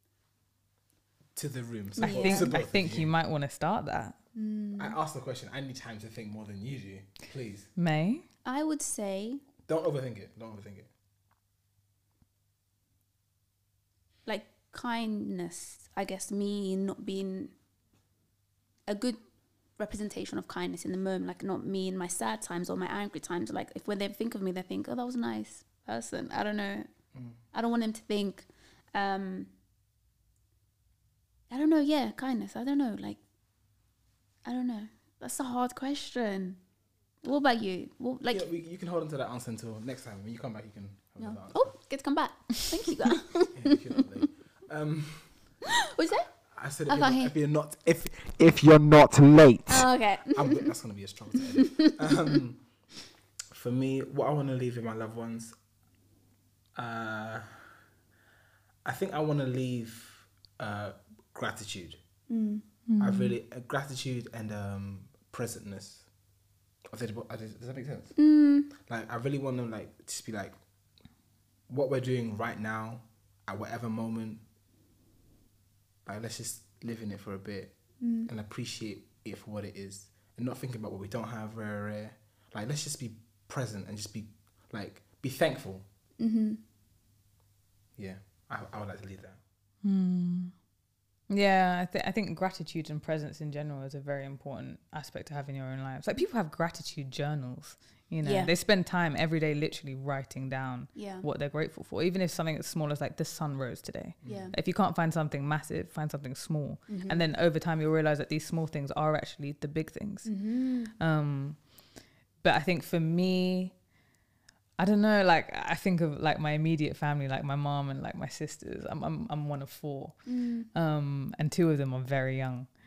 To the room. I support- think support I the think room. you might want to start that. I asked the question. I need time to think more than you do. Please May. I would say, don't overthink it. Don't overthink it. like, kindness. I guess me not being a good representation of kindness in the moment, like, not me in my sad times or my angry times. Like, if when they think of me, they think, oh, that was a nice person. I don't know. I don't want them to think, um, I don't know. Yeah, kindness. I don't know. Like, I don't know. That's a hard question. What about you? What, like, yeah, we, you can hold on to that answer until next time. When you come back, you can have No. another answer. Oh, get to come back. Thank you. guys. Yeah, if you're not late. um, What's that? I said I if, can't you're, hear. if you're not if if you're not late, Oh, okay. I'm, that's gonna be a struggle. To edit. um, for me, what I want to leave with my loved ones, uh, I think I want to leave uh, gratitude. I really uh, gratitude and um, presentness. I said, what- I did- Does that make sense? Like I really want to like just be like, what we're doing right now, at whatever moment. Like let's just live in it for a bit Mm. and appreciate it for what it is, and not thinking about what we don't have. Rare, rare. Like let's just be present and just be like be thankful. Mm-hmm. Yeah, I, I would like to leave that. Yeah, I, th- I think gratitude and presence in general is a very important aspect to have in your own lives. Like people have gratitude journals, you know, Yeah. they spend time every day literally writing down Yeah. what they're grateful for, even if something as small as like the sun rose today. Yeah. If you can't find something massive, find something small, and then over time you'll realize that these small things are actually the big things. Mm-hmm. Um, but I think for me, I don't know. Like I think of like my immediate family, like my mom and like my sisters. I'm I'm I'm one of four, um, and two of them are very young.